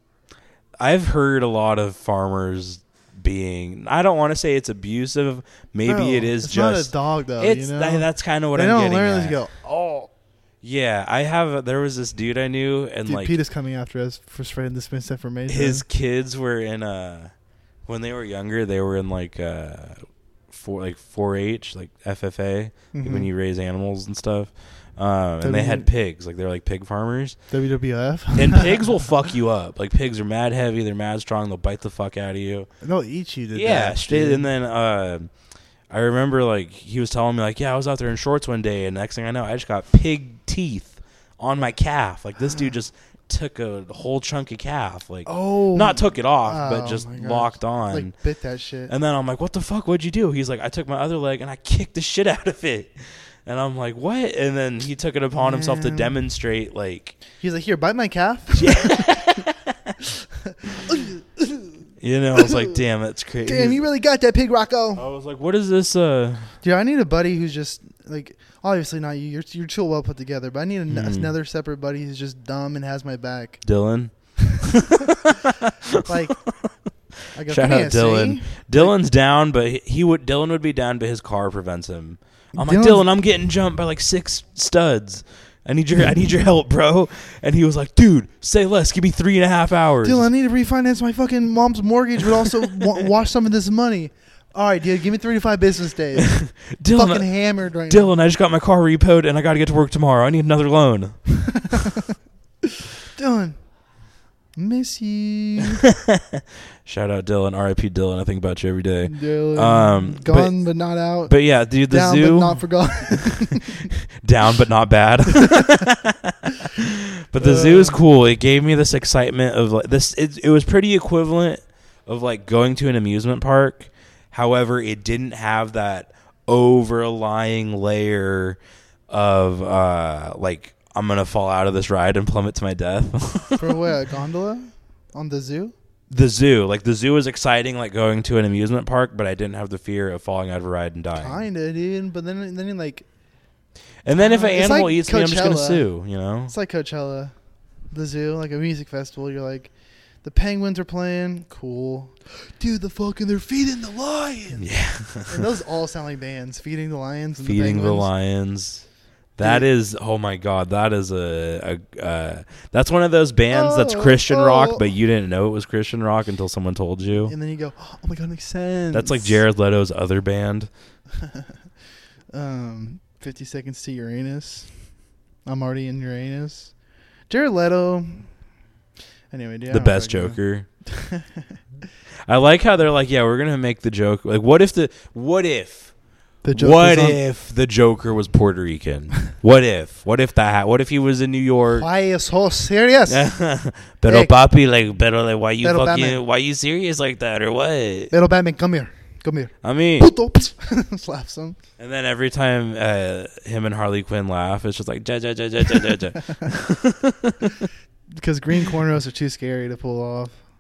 I've heard a lot of farmers being. I don't want to say it's abusive. Maybe No, it is it's not a just. dog though. it's you know? tha- that's kind of what they I'm don't getting learn at. this. you Go, oh, Yeah, I have. There was this dude I knew, and dude, like Peter's coming after us for spreading this misinformation. his kids were in uh when they were younger they were in like uh four like 4-h like ffa like, when Mhm. you raise animals and stuff um and they W- had pigs like they were like pig farmers WWF and pigs will fuck you up like pigs are mad heavy they're mad strong they'll bite the fuck out of you No, eat you did. yeah that, straight- dude. and then uh i remember like he was telling me like yeah i was out there in shorts one day and next thing i know i just got pig teeth on my calf like this dude just took a whole chunk of calf like oh, not took it off, Oh, but just my gosh. locked on. like bit that shit. and then I'm like, "What the fuck? What'd you do?" He's like, "I took my other leg and I kicked the shit out of it." And I'm like, "What?" And then he took it upon himself to Man. demonstrate, like, He's like, here, bite my calf. you know, I was like, "Damn, that's crazy." Damn, you really got that pig, Rocco. I was like, "What is this?" Uh, Dude, I need a buddy who's just like, obviously not you. You're you're too well put together, but I need an- Hmm. another separate buddy who's just dumb and has my back. Dylan. like, I go, Shout out "Fancy." Dylan. Dylan's down, but he, he would Dylan would be down, but his car prevents him. I'm like, Dylan's- Dylan, I'm getting jumped by like six studs. I need your I need your help, bro. And he was like, dude, say less. Give me three and a half hours. Dylan, I need to refinance my fucking mom's mortgage, but also wa- wash some of this money. All right, dude, give me three to five business days. Dylan, uh, fucking hammered right now. Dylan, I just got my car repoed and I got to get to work tomorrow. I need another loan. Dylan, miss you. Shout out Dylan, R.I.P. Dylan. I think about you every day. Dylan, Um, but- gone but, not out. But yeah, dude, the down but zoo not forgotten. down but not bad. but the zoo is cool. It gave me this excitement of like this. It, it was pretty equivalent of like going to an amusement park. However, it didn't have that overlying layer of uh, like I'm gonna fall out of this ride and plummet to my death. For what? A gondola on the zoo? the zoo, like the zoo, is exciting, like going to an amusement park. But I didn't have the fear of falling out of a ride and dying. Kinda, dude. But then, then like And then if an It's animal like eats me, I'm just gonna Coachella. sue. You know. it's like Coachella, the zoo, like a music festival. You're like, the penguins are playing, cool, dude. The fucking they're feeding the lions. Yeah. and those all sound like bands. Feeding the lions. And feeding the, the, penguins. lions. That is oh my god, that is a, a uh, that's one of those bands that's Oh, Christian oh. rock, but you didn't know it was Christian rock until someone told you. And then you go, oh my god, makes sense. That's like Jared Leto's other band. Um, Fifty Seconds to Uranus. I'm already in Uranus. Jared Leto. Anyway, dude, I the don't best fucking know. Joker. I like how they're like, yeah, we're gonna make the joke. Like, what if the what if The joke what is on- if the Joker was Puerto Rican? what if what if that ha- what if he was in New York? Why is so serious? pero Hey. papi, like, pero like, why you Pero fucking, Batman. why you serious like that or what? Little Batman, come here, come here. I mean, Puto, slaps him. and then every time uh, him and Harley Quinn laugh, it's just like ja ja ja ja ja ja. ja. Because green cornrows are too scary to pull off.